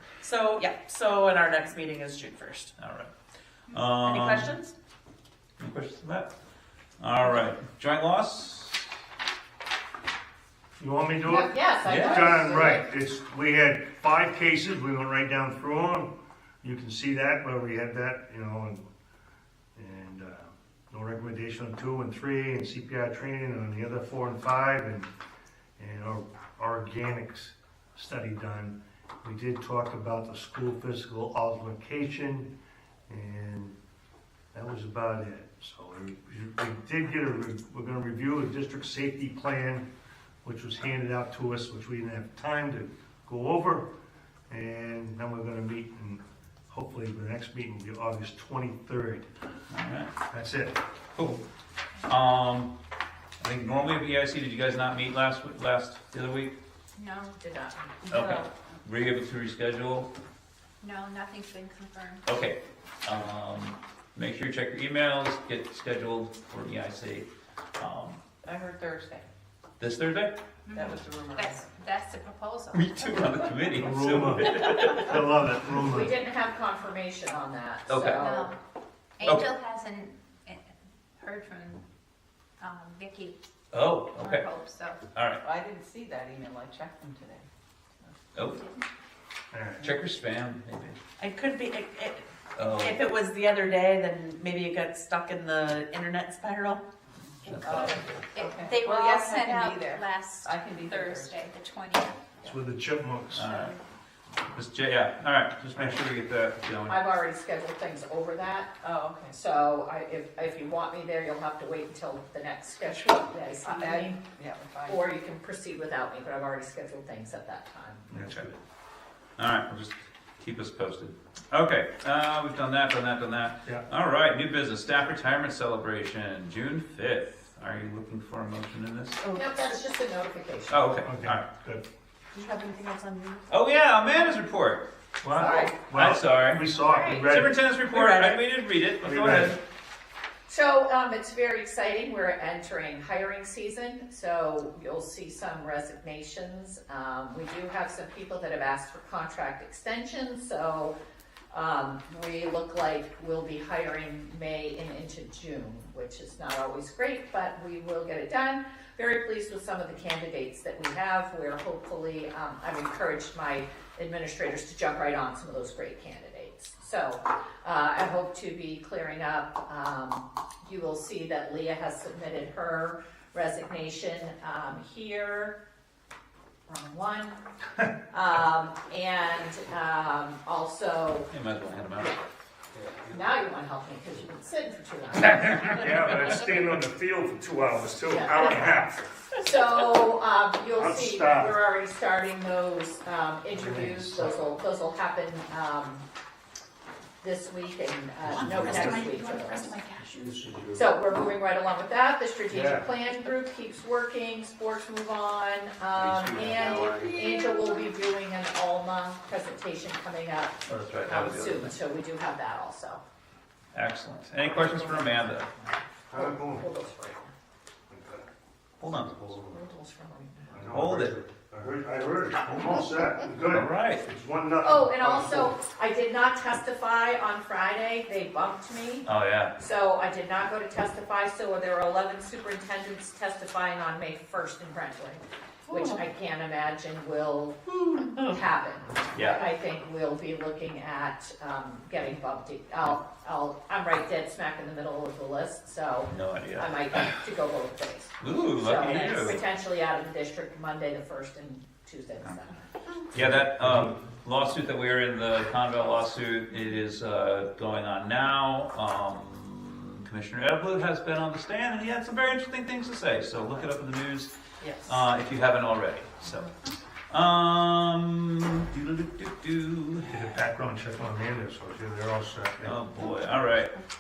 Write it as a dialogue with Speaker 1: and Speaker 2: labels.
Speaker 1: So, yeah, so and our next meeting is June first.
Speaker 2: all right.
Speaker 1: Any
Speaker 2: Um,
Speaker 1: questions?
Speaker 2: Any questions on that? All right, joint loss?
Speaker 3: You want me to do it?
Speaker 4: Yes, I
Speaker 2: Yeah.
Speaker 4: know.
Speaker 3: John, right, it's, we had five cases, we went right down through them. You can see that, where we had that, you know, and, and, uh, no recommendation on two and three, and CPI training on the other four and five, and, and our our organics study done. We did talk about the school physical altercation, and that was about it. So we, we did get a, re- we're gonna review the district safety plan, which was handed out to us, which we didn't have time to go over. And then we're gonna meet, and hopefully the next meeting will be August twenty-third.
Speaker 2: All right,
Speaker 3: That's it.
Speaker 2: cool. Um, I think normally at EIC, did you guys not meet last, week- last, the other week?
Speaker 5: No,
Speaker 4: Did not.
Speaker 2: Okay. Were you able to reschedule?
Speaker 5: no, nothing's been confirmed.
Speaker 2: Okay, um, make sure you check your emails, get scheduled for EIC, um,
Speaker 1: I heard Thursday.
Speaker 2: this Thursday?
Speaker 1: That was the rumor.
Speaker 5: That's, that's the proposal.
Speaker 2: Me too, on the committee.
Speaker 3: The
Speaker 2: so-
Speaker 3: rumor. I love it,
Speaker 4: We
Speaker 3: rumor.
Speaker 4: didn't have confirmation on that, so.
Speaker 2: Okay.
Speaker 5: No. Angel hasn't eh, heard from, um, Vicky
Speaker 2: Oh,
Speaker 5: or
Speaker 2: okay,
Speaker 5: Hope, so.
Speaker 2: all right,
Speaker 6: I didn't see that email, I checked them today.
Speaker 2: oh,
Speaker 3: All right.
Speaker 2: check your spam, maybe,
Speaker 1: It could be, it, it,
Speaker 2: oh,
Speaker 1: if it was the other day, then maybe it got stuck in the internet spiral.
Speaker 5: It-
Speaker 6: Okay.
Speaker 5: They were
Speaker 6: Well,
Speaker 5: all
Speaker 6: yes, I
Speaker 5: sent
Speaker 6: can
Speaker 5: out
Speaker 6: be there.
Speaker 5: last
Speaker 6: I can be there
Speaker 5: Thursday, the twentieth.
Speaker 3: It's with the chipmunks.
Speaker 2: all right. Just, j- yeah, all right, just make sure we get that going.
Speaker 4: I've already scheduled things over that,
Speaker 6: Oh, okay.
Speaker 4: so I, if, if you want me there, you'll have to wait until the next scheduled
Speaker 6: I-
Speaker 4: IC
Speaker 6: I-
Speaker 4: meeting.
Speaker 6: Yeah, if I-
Speaker 4: Or you can proceed without me, but I've already scheduled things at that time.
Speaker 2: That's good. All right, we'll just keep us posted. Okay, uh, we've done that, done that, done that.
Speaker 3: Yeah.
Speaker 2: All right, new business, staff retirement celebration, June fifth. Are you looking for a motion in this?
Speaker 1: Oh,
Speaker 4: Nope, that's just a notification.
Speaker 2: Oh, okay, all
Speaker 3: Okay,
Speaker 2: right.
Speaker 3: good.
Speaker 1: Do you have anything else on you?
Speaker 2: Oh, yeah, Amanda's report.
Speaker 3: Well,
Speaker 4: Sorry.
Speaker 2: I'm
Speaker 3: well,
Speaker 2: sorry.
Speaker 3: we saw it, we read it.
Speaker 2: Superintendent's report,
Speaker 1: read
Speaker 2: I- we didn't read it, but
Speaker 3: We
Speaker 2: go
Speaker 3: read
Speaker 2: ahead.
Speaker 4: So, um, it's very exciting, we're entering hiring season, so you'll see some resignations. Um, we do have some people that have asked for contract extensions, so, um, we look like we'll be hiring May and into June, which is not always great, but we will get it done. Very pleased with some of the candidates that we have, where hopefully, um, I've encouraged my administrators to jump right on some of those great candidates. So, uh, I hope to be clearing up. Um, you will see that Leah has submitted her resignation, um, here. Wrong one. Um, and, um, also,
Speaker 2: You might as well hand them out.
Speaker 4: now you wanna help me, cause you've been sitting for two hours.
Speaker 3: Yeah, but I stayed on the field for two hours, two
Speaker 4: Yeah.
Speaker 3: hour and a half.
Speaker 4: So, um, you'll
Speaker 3: I'm
Speaker 4: see, that
Speaker 3: starved.
Speaker 4: we're already starting those, um, interviews, those will, those will happen, um, this week and, uh, no, next week. for the rest. So we're moving right along with that. The
Speaker 3: Yeah.
Speaker 4: strategic plan group keeps working, sports move on. Um, and Angel will be doing an Alma presentation coming up
Speaker 2: Oh, That's right, that
Speaker 4: um,
Speaker 2: was the other
Speaker 4: soon,
Speaker 2: thing.
Speaker 4: so we do have that also.
Speaker 2: Excellent. Any questions for Amanda?
Speaker 4: Hold those for right now.
Speaker 2: Hold on.
Speaker 4: Hold those for right now.
Speaker 2: Hold it.
Speaker 3: I heard, I heard, almost that,
Speaker 2: All
Speaker 3: good.
Speaker 2: right.
Speaker 3: It's one nothing.
Speaker 4: Oh, and also, I did not testify on Friday. They bumped me.
Speaker 2: Oh, yeah.
Speaker 4: So I did not go to testify, so there are eleven superintendents testifying on May first in Brentwood, which I can't imagine will happen.
Speaker 2: Yeah.
Speaker 4: I think we'll be looking at, um, getting bumped, I'll, I'll, I'm right dead smack in the middle of the list, so
Speaker 2: No
Speaker 4: I
Speaker 2: idea.
Speaker 4: might have to go both ways.
Speaker 2: Ooh,
Speaker 4: Uh, So
Speaker 2: lucky
Speaker 4: that's
Speaker 2: you.
Speaker 4: Potentially out of the district Monday the first and Tuesday the seventh.
Speaker 2: Yeah, that um, lawsuit that we are in, the Conval lawsuit, it is uh, going on now. Um, Commissioner Edelblut has been on the stand, and he had some very interesting things to say, so look it up in the news
Speaker 4: Yes.
Speaker 2: uh, if you haven't already, so. Um, doo-doo-doo-doo-doo. Um,
Speaker 3: Did a background check on Amanda, so they're all set.
Speaker 2: Oh, boy, all right.